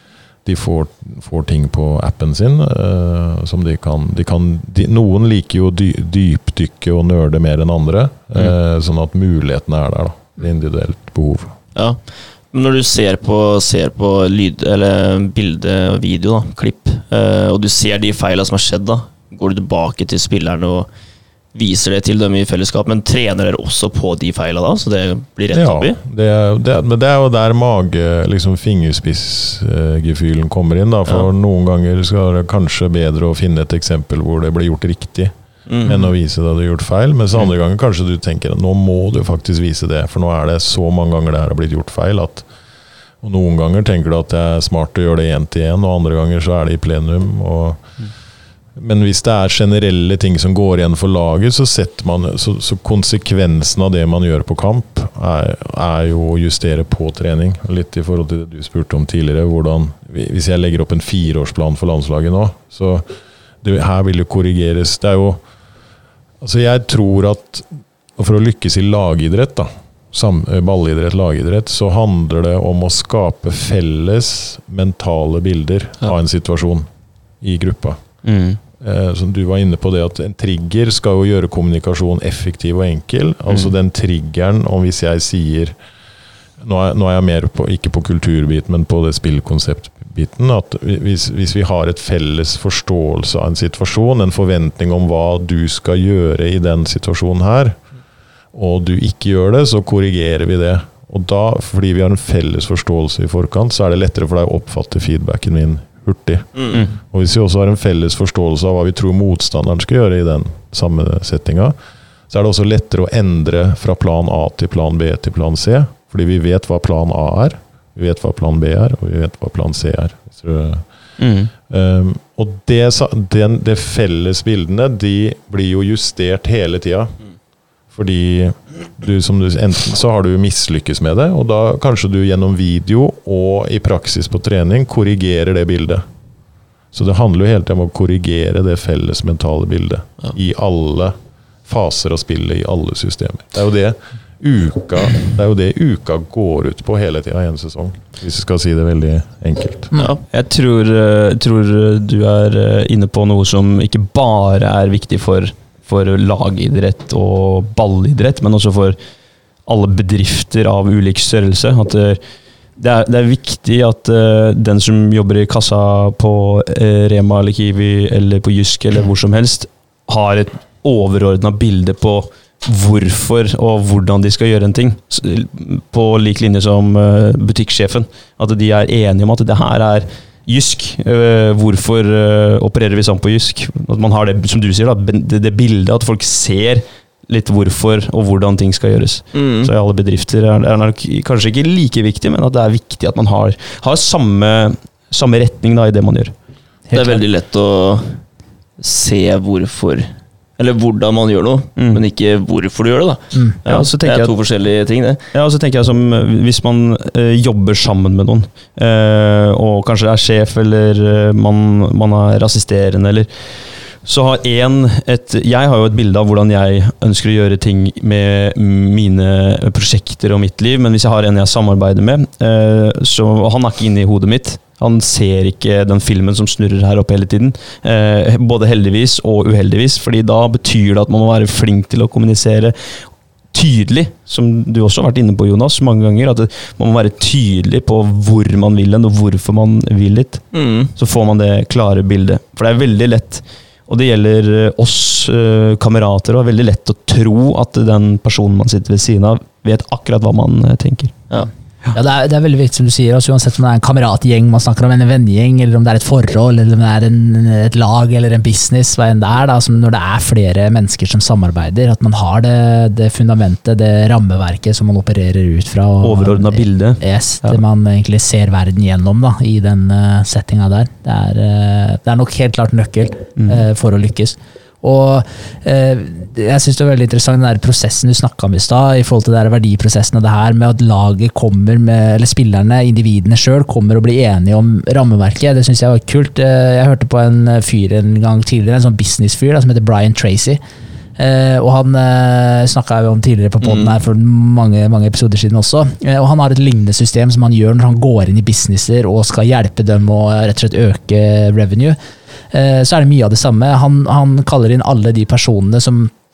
de får, får ting på appen sin eh, som de kan, de kan de, Noen liker jo dy, dypdykke og nerde mer enn andre. eh, Sånn at mulighetene er der. da. Individuelt behov. Ja. Når du ser på, ser på lyd, eller bilde og video, da, klipp, og du ser de feila som har skjedd, da, går du tilbake til spillerne og viser det til dem i fellesskap, men trener dere også på de feila da, så det blir rett ja, oppi? det det, men det er jo der mage, liksom fingerspissgefühlen kommer inn. Da, for Ja. noen ganger skal det kanskje bedre å finne et eksempel hvor det ble gjort riktig, Mm. enn å vise det du har gjort feil. Mens andre ganger kanskje du tenker at nå må du faktisk vise det, for nå er det så mange ganger det her har blitt gjort feil at og Noen ganger tenker du at det er smart å gjøre det én til én, og andre ganger så er det i plenum. og men hvis det er generelle ting som går igjen for laget, så, man, så, så konsekvensen av det man gjør på kamp, er, er jo å justere på trening. Litt i forhold til det du spurte om tidligere. Hvordan, hvis jeg legger opp en fireårsplan for landslaget nå, så det, her vil det korrigeres. Det er jo Altså, jeg tror at for å lykkes i lagidrett, da, sam, ballidrett, lagidrett, så handler det om å skape felles mentale bilder Ja. av en situasjon i gruppa. Mm. Eh, som du var inne på det at En trigger skal jo gjøre kommunikasjon effektiv og enkel. Altså Mm. den triggeren om hvis jeg sier Nå er, nå er jeg mer på, ikke på kulturbiten, men på det spillkonseptbiten. At hvis, hvis vi har et felles forståelse av en situasjon, en forventning om hva du skal gjøre i den situasjonen her, og du ikke gjør det, så korrigerer vi det. Og da, fordi vi har en felles forståelse i forkant, så er det lettere for deg å oppfatte feedbacken min hurtig. Mm. Og hvis vi også har en felles forståelse av hva vi tror motstanderen skal gjøre i den samme settinga, så er det også lettere å endre fra plan A til plan B til plan C. Fordi vi vet hva plan A er, vi vet hva plan B er, og vi vet hva plan C er. Mm. Um, og det, den, det felles bildene, de blir jo justert hele tida. Fordi du, som du, enten så har du mislykkes med det, og da kanskje du gjennom video og i praksis på trening korrigerer det bildet. Så det handler jo hele tida om å korrigere det felles mentale bildet Ja. i alle faser av spillet, i alle systemer. Det er jo det uka, det er jo det uka går ut på hele tida i en sesong, hvis vi skal si det veldig enkelt. Ja. Jeg tror, eh, tror du er eh, inne på noe som ikke bare er viktig for, for lagidrett og ballidrett, men også for alle bedrifter av ulik størrelse. At eh, det er, det er viktig at eh, den som jobber i kassa på eh, Rema eller Kiwi eller på Jysk eller hvor som helst, har et overordna bilde på hvorfor og hvordan de skal gjøre en ting. På lik linje som butikksjefen. At de er enige om at det her er Jysk. Eh, hvorfor eh, opererer vi sånn på Jysk? At man har det, som du sier, da, det, det bildet, at folk ser litt hvorfor og hvordan ting skal gjøres. Mm. Så i alle bedrifter er det nok kanskje ikke like viktig, men at det er viktig at man har, har samme, samme retning da, i det man gjør. Det er veldig lett å se hvorfor Eller hvordan man gjør noe, Mm. men ikke hvorfor du gjør det. da Mm. Ja, så Det er jeg to forskjellige ting, det. Ja, og så tenker jeg som eh, Hvis man eh, jobber sammen med noen, eh, og kanskje er sjef, eller eh, man, man er assisterende, eller så har én et Jeg har jo et bilde av hvordan jeg ønsker å gjøre ting med mine prosjekter og mitt liv, men hvis jeg har en jeg samarbeider med, så Han er ikke inne i hodet mitt. Han ser ikke den filmen som snurrer her oppe hele tiden. Eh, både heldigvis og uheldigvis, fordi da betyr det at man må være flink til å kommunisere tydelig, som du også har vært inne på, Jonas, mange ganger. At det, man må være tydelig på hvor man vil hen, og hvorfor man vil litt. Mm. Så får man det klare bildet. For det er veldig lett, og det gjelder eh, oss eh, kamerater, og er veldig lett å tro at den personen man sitter ved siden av, vet akkurat hva man eh, tenker. Ja. Ja, det er, det er veldig viktig som du sier, altså, uansett om det er en kameratgjeng man snakker om, en vennegjeng, eller om det er et forhold, eller om det er en, et lag eller en business, hva enn det er. Da, som når det er flere mennesker som samarbeider, at man har det, det fundamentet, det rammeverket som man opererer ut fra. Overordna bilde. Yes, Ja. det man egentlig ser verden gjennom da, i den uh, settinga der. Det er, eh, det er nok helt klart nøkkel Mm. eh, for å lykkes. Og eh, jeg syns det var veldig interessant den der prosessen du snakka om i stad, i forhold til der verdiprosessen og det her med at laget kommer med, eller spillerne, individene sjøl, kommer og blir enige om rammeverket. Det syns jeg var kult. Eh, Jeg hørte på en fyr en gang tidligere, en sånn businessfyr da, som heter Brian Tracy. Uh, og han uh, snakka vi om tidligere på poden Mm. her for mange, mange episoder siden også. Uh, og han har et lignende system som han gjør når han går inn i businesser og skal hjelpe dem å rett og slett øke revenue. Eh, så er det mye av det samme. Han, han kaller inn alle de personene som